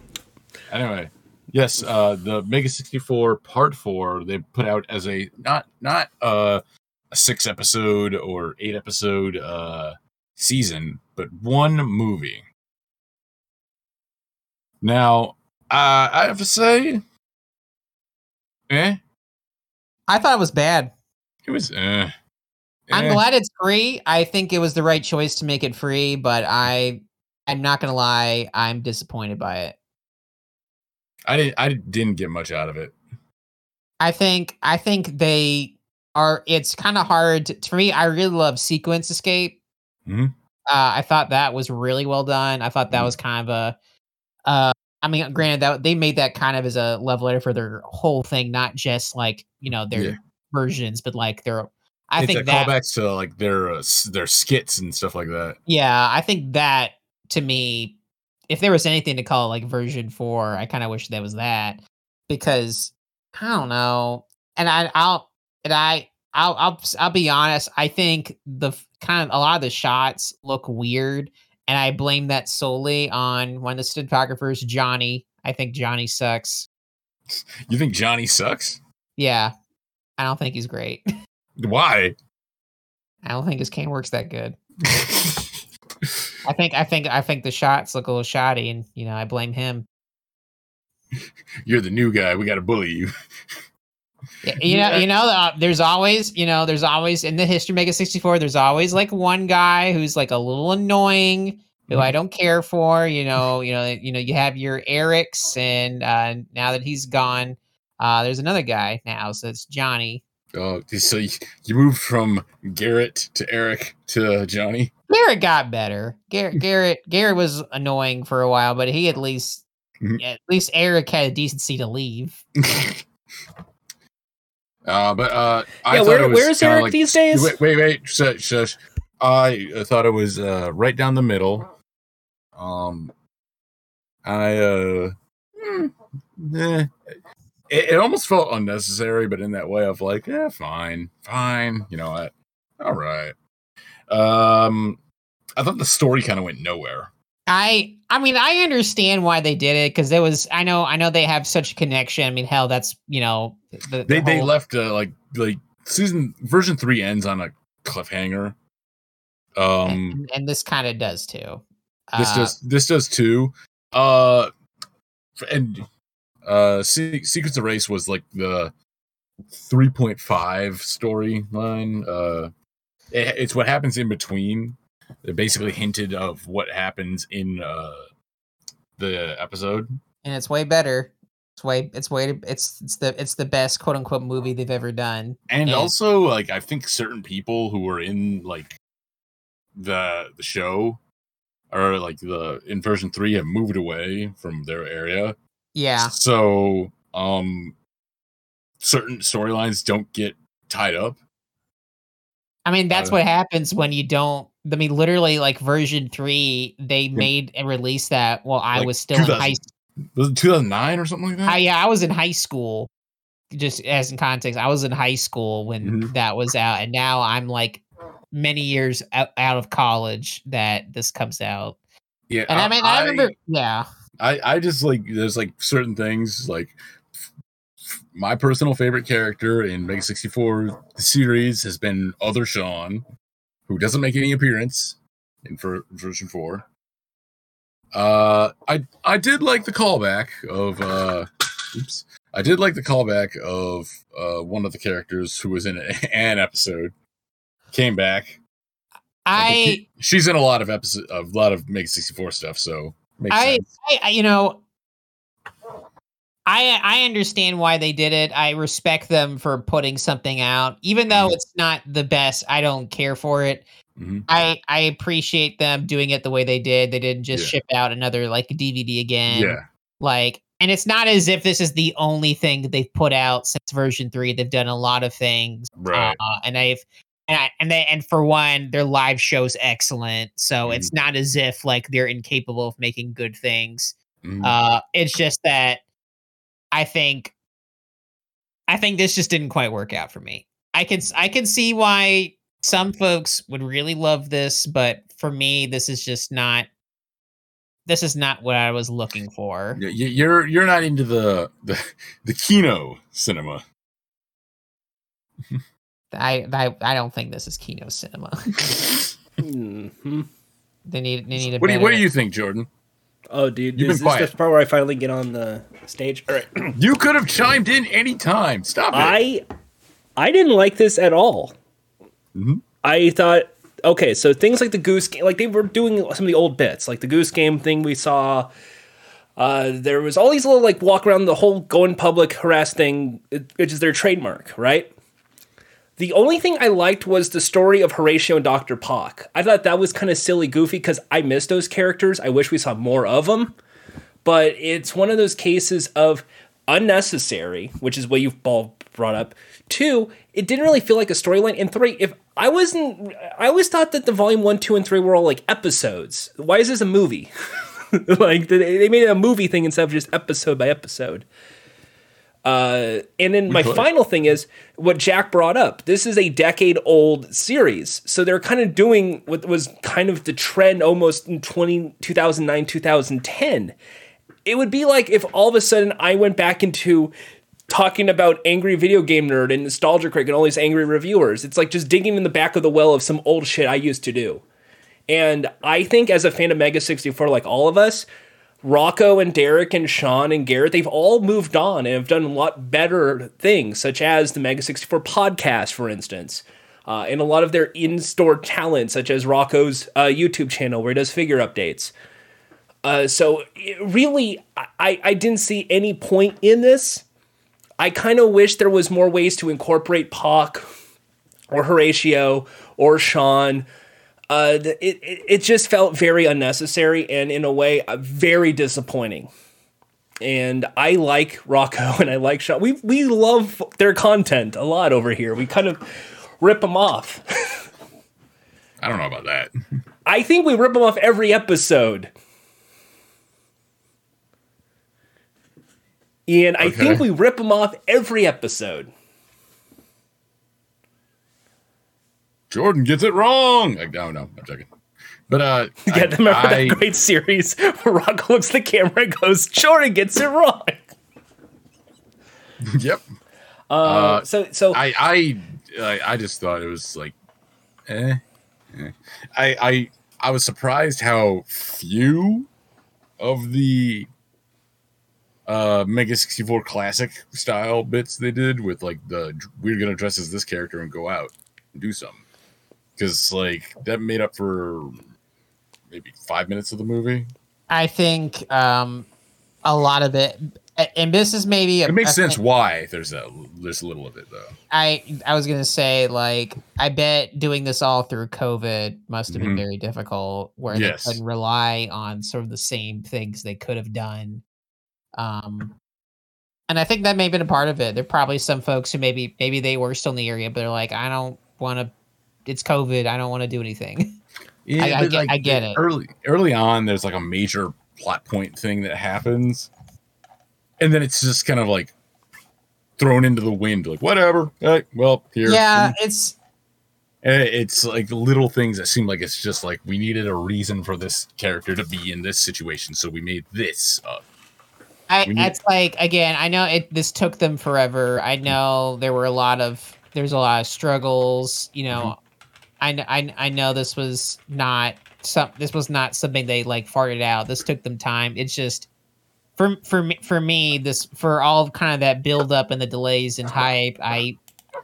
Anyway, yes, uh, the Mega 64 Part Four they put out as a not not uh, a six episode or eight episode uh, season, but one movie. Now, uh, I have to say, eh, I thought it was bad. it was. Eh. I'm Eh. glad it's free. I think it was the right choice to make it free, but I, I'm not gonna lie, I'm disappointed by it. I didn't. I didn't get much out of it. I think I think they are. It's kind of hard to, for me. I really love Sequence Escape. Mhm. Uh, I thought that was really well done. I thought that Mhm. was kind of a. Uh, I mean, granted that they made that kind of as a love letter for their whole thing, not just like you know their Yeah. versions, but like their. I it's think a that callbacks to like their uh, s- their skits and stuff like that. yeah, I think that to me, if there was anything to call like version four, I kind of wish there was that because I don't know, and I I'll and I I'll I'll I'll be honest, I think the f- kind of a lot of the shots look weird, and I blame that solely on one of the cinematographers, Johnny. I think Johnny sucks. You think Johnny sucks? Yeah, I don't think he's great. Why? I don't think his cane works that good. I think I think I think the shots look a little shoddy, and you know I blame him. You're the new guy. We got to bully you. Yeah, you know, you know, uh, there's always, you know, there's always in the history of Mega 64, there's always like one guy who's like a little annoying who I don't care for. You know, you know, you know, you have your Eric's, and uh, now that he's gone, uh, there's another guy now, so it's Johnny. Oh, so you, you moved from Garrett to Eric to Johnny. Garrett got better. Garrett, Garrett, Garrett was annoying for a while, but he at least, Mhm. at least Eric had a decency to leave. Uh, but uh, I yeah, thought where, it was where is kinda Eric like- these days? Wait, wait, wait. Shush, shush. I uh, thought it was uh, right down the middle. Um, I uh, Hmm. mm, eh. it, it almost felt unnecessary, but in that way of like, yeah, fine, fine. You know what? All right. Um, I thought the story kind of went nowhere. I I mean I understand why they did it because there was I know I know they have such a connection. I mean hell that's you know the, the They they whole- left uh, like like season version three ends on a cliffhanger. Um. and, and this kind of does too. this Uh, does this does too uh f- and uh Se- secrets of race was like the 3.5 storyline uh it, it's what happens in between they basically hinted of what happens in uh the episode and it's way better. It's way it's way it's it's the it's the best quote unquote movie they've ever done. and Yeah. also like i think certain people who were in like the the show or like the in version 3 have moved away from their area Yeah. so um certain storylines don't get tied up I mean, that's Uh, what happens when you don't. I mean, literally, like version three, they made and released that while I Like, was still in 2000. high. was it 2009 or something like that I, yeah, I was in high school. Just as in context, I was in high school when Mhm. that was out, and now I'm like many years out, out of college that this comes out. yeah And I, mean, I, remember, yeah, I, I just like there's like certain things like f- f- my personal favorite character in Mega 64 series has been Other Sean, who doesn't make any appearance in for version four. Uh, I I did like the callback of uh, oops, I did like the callback of uh one of the characters who was in an episode came back. I, think she's in a lot of episode a lot of Mega 64 stuff, so makes I, sense. I, I- you know, I, I understand why they did it. I respect them for putting something out, even though Mhm. it's not the best. I don't care for it. Mhm. I, I appreciate them doing it the way they did. They didn't just Yeah. ship out another like DVD again. Yeah. Like, and it's not as if this is the only thing that they've put out since version three. They've done a lot of things, Right. uh, and I've and I, and they and for one, their live show's excellent. So it's not as if like they're incapable of making good things. Mhm. Uh, it's just that I think I think this just didn't quite work out for me. I can s- I can see why some folks would really love this, but for me, this is just not. This is not what I was looking for. Y- y- You're you're not into the the, the Kino cinema. I, I I don't think this is Kino cinema. Mhm. they need they need a What do you, what do better- you think, Jordan? Oh, dude, You've is been this quiet. the part where I finally get on the stage? All right. You could have chimed in any time. Stop it. I I didn't like this at all. Mm-hmm. I thought, okay, so things like the goose game, like they were doing some of the old bits, like the goose game thing we saw. Uh, there was all these little like walk around the whole going public harass thing, it- which is their trademark, right? The only thing I liked was the story of Horatio and Dr. Pock. I thought that was kind of silly, goofy, because I miss those characters. I wish we saw more of them but it's one of those cases of unnecessary, which is what you've all brought up. Two, it didn't really feel like a storyline. And three, if I wasn't, I always thought that the volume one, two, and three were all like episodes. Why is this a movie? like they they made it a movie thing instead of just episode by episode. Uh, and then my could. final thing is what Jack brought up. This is a decade old series. So they're kind of doing what was kind of the trend almost in 20, 2009, 2010 it would be like if all of a sudden I went back into talking about angry video game nerd and nostalgia critic and all these angry reviewers. It's like just digging in the back of the well of some old shit I used to do. And I think as a fan of Mega 64, like all of us, Rocco and Derek and Sean and Garrett, they've all moved on and have done a lot better things, such as the Mega 64 podcast, for instance, uh, and a lot of their in store talent, such as Rocco's uh, YouTube channel where he does figure updates. Uh, so it really, I, I didn't see any point in this. I kind of wish there was more ways to incorporate Pac or Horatio or Sean. Uh, th- it, it, it just felt very unnecessary and in a way uh, very disappointing. And I like Rocco and I like Sean. We, we love their content a lot over here. We kind of rip them off. I don't know about that. I think we rip them off every episode. Ian, I Okay. think we rip them off every episode. Jordan gets it wrong. Like, no, no, I'm joking. But uh, Yeah, remember I, that great series where Rock looks at the camera and goes, Jordan gets it wrong. yep. Uh, so, so I I I- I just thought it was like, eh. eh. I I I was surprised how few of the uh Mega 64 classic style bits they did with like the dr- we're gonna dress as this character and go out and do something because like that made up for maybe five minutes of the movie. I think um, a lot of it, a- and this is maybe a, It makes a- sense why there's a there's little of it though. I I was gonna say like I bet doing this all through COVID must have been Mhm. very difficult, where Yes. they could rely on sort of the same things they could have done. Um, and I think that may have been a part of it. There are probably some folks who maybe maybe they were still in the area, but they're like, I don't want to. It's COVID. I don't want to do anything. Yeah, I but, get- I get it. Early early on, there's like a major plot point thing that happens, and then it's just kind of like thrown into the wind. Like whatever. Hey, well, here. yeah, it's And It's like little things that seem like it's just like we needed a reason for this character to be in this situation, so we made this up. I, We need- it's like again, I know it. This took them forever. I know there were a lot of there's a lot of struggles. You know, Mm-hmm. I kn- I kn- I know this was not some. This was not something they like farted out. This took them time. It's just for for me for me this for all of kind of that build up and the delays and hype. I.